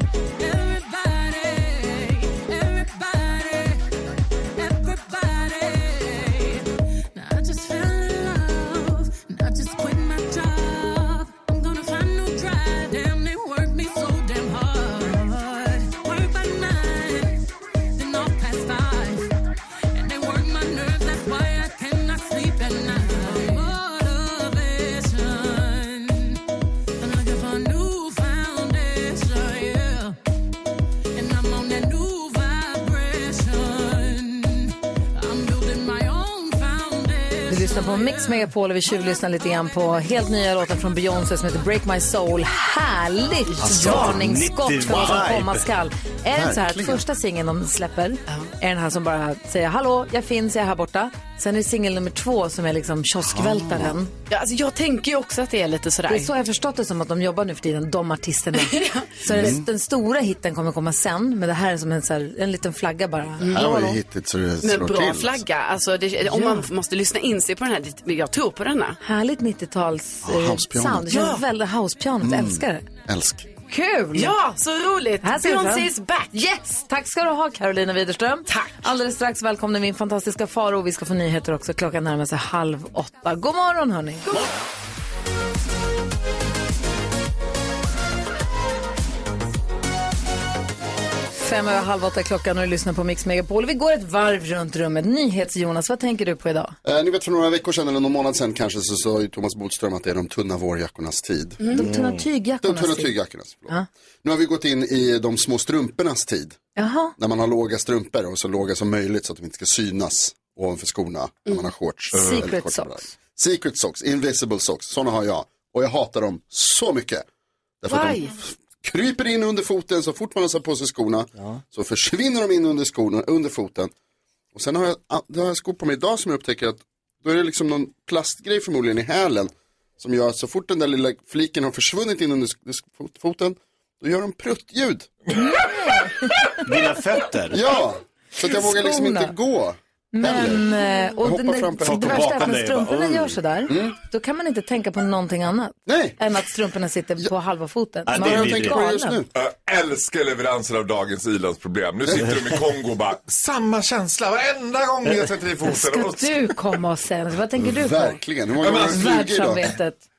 everybody, everybody, everybody. Now I just fell in love, and I just quit my job. I'm gonna find no drive. Damn, they work me so damn hard. Work by nine, then off past five. And they work my nerves, that's why I cannot sleep at night. Motivation. I'm looking for a new foundation, yeah. And I'm on that new vibration. I'm building my own foundation. Vi lyssnar på Mix Megapol och vi tjuvlyssnar lite grann på helt nya låtar från Beyoncé som heter Break My Soul. Härligt Alltså, varningsskott för vad som 90 vibe. komma skall. Är det så här att Verkligen. första singeln de släpper är den här som bara säger hallå, jag finns, jag är här borta. Sen är det singel nummer två som är liksom kioskvältaren. Ja, alltså, jag tänker ju också att det är lite sådär. Det är så jag har förstått det som att de jobbar nu för tiden, de artisterna. Så Mm. den, den stora hitten kommer komma sen, men det här är som en, så här, en liten flagga bara. Här har vi hittat så det Mm. Men slår bra till. flagga, alltså det, om Ja. man måste lyssna in sig på den här, det- jag tror på denna. Härligt 90-tals Ja, eh, housepianot. sound. Det känns Ja. väldigt housepianot, Mm. älskar det. Älsk. Kul! Ja, så roligt! Här ser vi fram. Beyoncé is back! Yes! Tack ska du ha Carolina Widerström. Tack! Alldeles strax välkomnar vi min fantastiska faro. Vi ska få nyheter också. Klockan närmar sig halv åtta. God morgon hörni! Fem över halv åtta är klockan och du lyssnar på Mix Megapol. Vi går ett varv runt rummet. NyhetsJonas, vad tänker du på idag? Eh, ni vet för några veckor sedan eller någon månad sedan kanske så sa ju Thomas Bodström att det är de tunna vårjackornas tid. Mm. De tunna De tygjackorna. tunna Stig. tygjackornas. förlåt. Ja. Nu har vi gått in i de små strumpornas tid. Jaha. När man har låga strumpor och så låga som möjligt så att de inte ska synas ovanför skorna när man har shorts. Mm. eller Secret korta socks. brallor. Secret socks, invisible socks, sådana har jag. Och jag hatar dem så mycket. Därför att de Why? f- kryper in under foten så fort man har satt på sig skorna. Så försvinner de in under, skorna, under foten. Och sen har jag, ah, det har jag skor på mig idag som jag upptäcker att då är det liksom någon plastgrej förmodligen i hälen. Som gör att så fort den där lilla fliken har försvunnit in under sk- sk- foten, då gör de pruttljud. Dina fötter? Ja, så att jag vågar liksom Skorna. inte gå. Men, heller. eh, och Jag den, hoppar den, fram på- det värsta är att när strumporna gör sådär, Mm. då kan man inte tänka på någonting annat. Än att strumporna sitter på halva foten. Ja, det man är blir vidrigt. galen. Jag älskar leveranser av dagens ilandsproblem. Nu sitter de i Kongo och bara, samma känsla varenda gång jag sätter i foten. Och... Ska du komma och säga något? Vad tänker du på? Verkligen. Hur många gånger har alltså, du flugit idag? Världssamvetet.